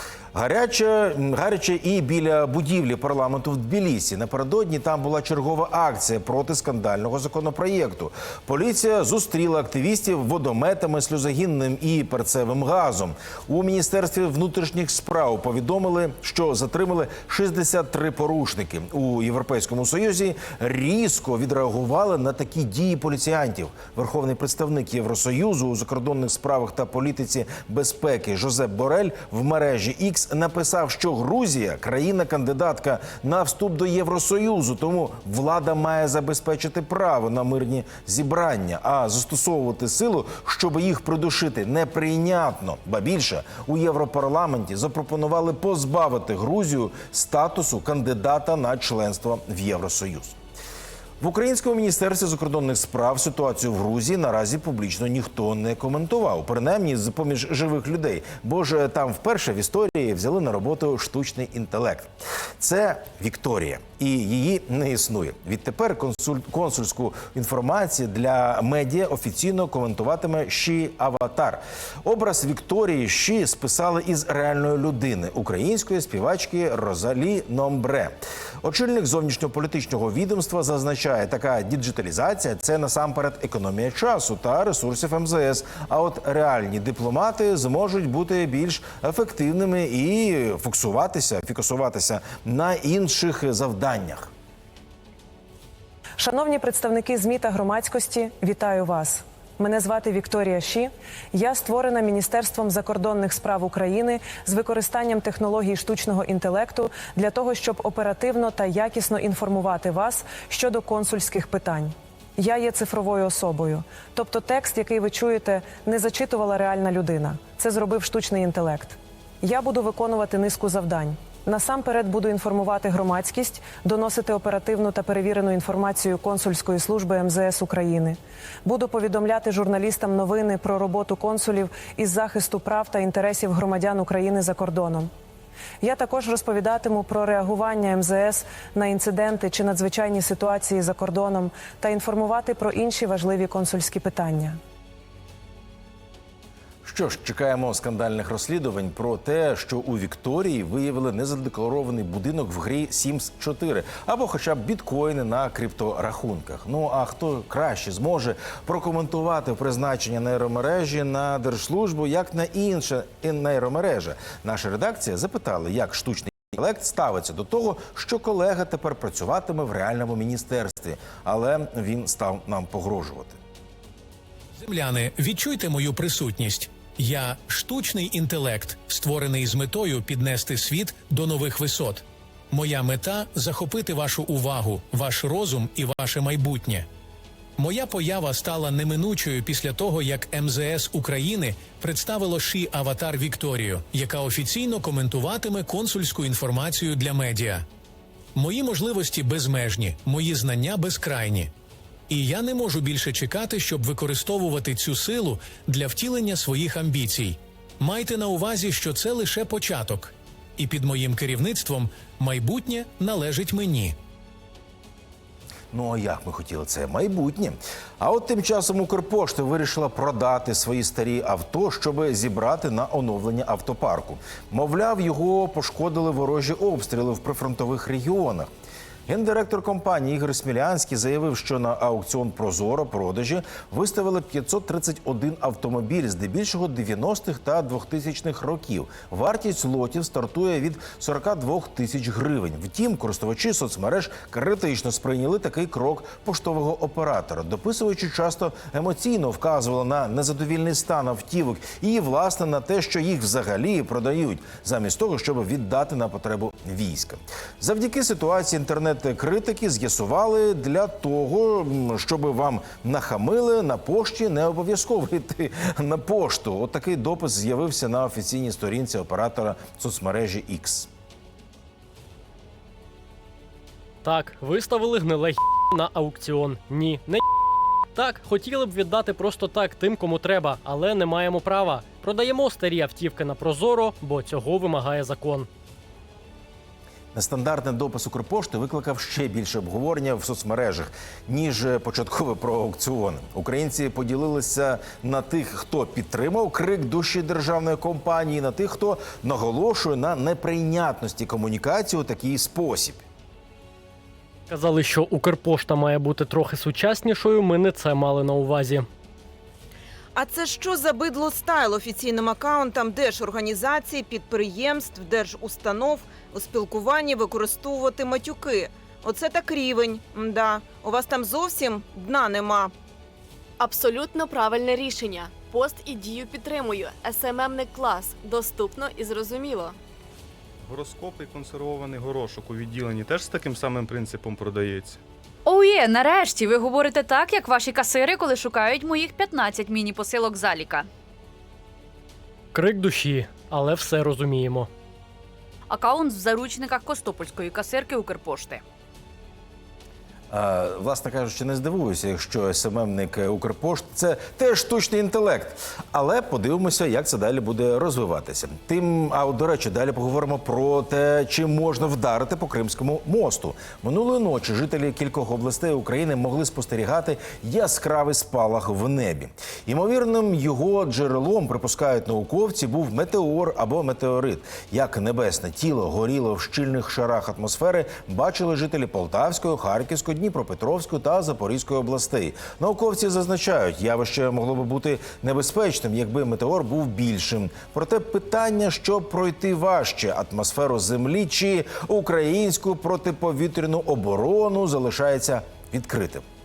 Гаряче, гаряче і біля будівлі парламенту в Тбілісі. Напередодні там була чергова акція проти скандального законопроєкту. Поліція зустріла активістів водометами, сльозогінним і перцевим газом. У міністерстві внутрішніх справ повідомили, що затримали 63 порушники. У Європейському Союзі різко відреагували на такі дії поліціянтів. Верховний представник Євросоюзу у закордонних справах та політиці безпеки Жозеп Борель в мережі X написав, що Грузія країна-кандидатка на вступ до Євросоюзу, тому влада має забезпечити право на мирні зібрання, а застосовувати силу, щоб їх придушити, неприйнятно. Ба більше у Європарламенті запропонували позбавити Грузію статусу кандидата на членство в Євросоюз. В українському міністерстві закордонних справ ситуацію в Грузії наразі публічно ніхто не коментував, принаймні з поміж живих людей, бо ж там вперше в історії взяли на роботу штучний інтелект. Це Вікторія, і її не існує. Відтепер консуль... консульську інформацію для медіа офіційно коментуватиме Ші Аватар. Образ Вікторії Ші списали із реальної людини української співачки Розалі Номбре. Очільник зовнішньополітичного відомства зазначає, така діджиталізація це насамперед економія часу та ресурсів МЗС. А от реальні дипломати зможуть бути більш ефективними і фокусуватися, фікусуватися на інших завданнях. Шановні представники ЗМІ та громадськості, вітаю вас. Мене звати Вікторія Ші. Я створена Міністерством закордонних справ України з використанням технологій штучного інтелекту для того, щоб оперативно та якісно інформувати вас щодо консульських питань. Я є цифровою особою, тобто текст, який ви чуєте, не зачитувала реальна людина. Це зробив штучний інтелект. Я буду виконувати низку завдань. Насамперед буду інформувати громадськість, доносити оперативну та перевірену інформацію консульської служби МЗС України. Буду повідомляти журналістам новини про роботу консулів із захисту прав та інтересів громадян України за кордоном. Я також розповідатиму про реагування МЗС на інциденти чи надзвичайні ситуації за кордоном та інформувати про інші важливі консульські питання. Що ж, чекаємо скандальних розслідувань про те, що у Вікторії виявили незадекларований будинок в грі Sims 4 або хоча б біткоїни на крипторахунках. Ну а хто краще зможе прокоментувати призначення нейромережі на держслужбу, як на інше нейромережа? Наша редакція запитала, як штучний інтелект ставиться до того, що колега тепер працюватиме в реальному міністерстві, але він став нам погрожувати. Земляни, відчуйте мою присутність. Я штучний інтелект, створений з метою піднести світ до нових висот. Моя мета захопити вашу увагу, ваш розум і ваше майбутнє. Моя поява стала неминучою після того, як МЗС України представило ші аватар Вікторію, яка офіційно коментуватиме консульську інформацію для медіа. Мої можливості безмежні, мої знання безкрайні. І я не можу більше чекати, щоб використовувати цю силу для втілення своїх амбіцій. Майте на увазі, що це лише початок, і під моїм керівництвом майбутнє належить мені. Ну а як ми хотіли це майбутнє? А от тим часом Укрпошта вирішила продати свої старі авто, щоб зібрати на оновлення автопарку. Мовляв, його пошкодили ворожі обстріли в прифронтових регіонах. Гендиректор компанії Ігор Смілянський заявив, що на аукціон Прозоро продажі виставили 531 автомобіль, здебільшого 90-х та 2000-х років. Вартість лотів стартує від 42 тисяч гривень. Втім, користувачі соцмереж критично сприйняли такий крок поштового оператора. Дописувачі часто емоційно вказували на незадовільний стан автівок і власне на те, що їх взагалі продають, замість того, щоб віддати на потребу війська. Завдяки ситуації інтернет-критики з'ясували для того, щоб вам нахамили на пошті, не обов'язково йти на пошту. От такий допис з'явився на офіційній сторінці оператора соцмережі X. Так, виставили гниле на аукціон. Ні, не так, хотіли б віддати просто так тим, кому треба, але не маємо права. Продаємо старі автівки на Прозоро, бо цього вимагає закон. Нестандартний допис Укрпошти викликав ще більше обговорення в соцмережах ніж початкове про аукціон. Українці поділилися на тих, хто підтримав крик душі державної компанії, на тих, хто наголошує на неприйнятності комунікації у такий спосіб. Казали, що Укрпошта має бути трохи сучаснішою. Ми не це мали на увазі. А це що за бидло стайл офіційним акаунтам держорганізацій, підприємств, держустанов у спілкуванні використовувати матюки? Оце так рівень. Мда, у вас там зовсім дна нема. Абсолютно правильне рішення. Пост і дію підтримую. СММний клас. Доступно і зрозуміло. Гороскоп і консервований горошок у відділенні теж з таким самим принципом продається. Оує, нарешті ви говорите так, як ваші касири, коли шукають моїх 15 міні-посилок заліка. Крик душі, але все розуміємо. Акаунт в заручниках Костопольської касирки Укрпошти. А, власне кажучи, не здивуюся, якщо СММник Укрпошт це теж штучний інтелект. Але подивимося, як це далі буде розвиватися. Тим, а до речі, далі поговоримо про те, чи можна вдарити по Кримському мосту. Минулої ночі жителі кількох областей України могли спостерігати яскравий спалах в небі. Ймовірним його джерелом припускають науковці був метеор або метеорит. Як небесне тіло горіло в щільних шарах атмосфери, бачили жителі Полтавської, Харківської, Дніпропетровської та Запорізької областей. Науковці зазначають, явище могло би бути небезпечним, якби метеор був більшим. Проте питання, що пройти важче атмосферу землі чи українську протиповітряну оборону, залишається відкритим.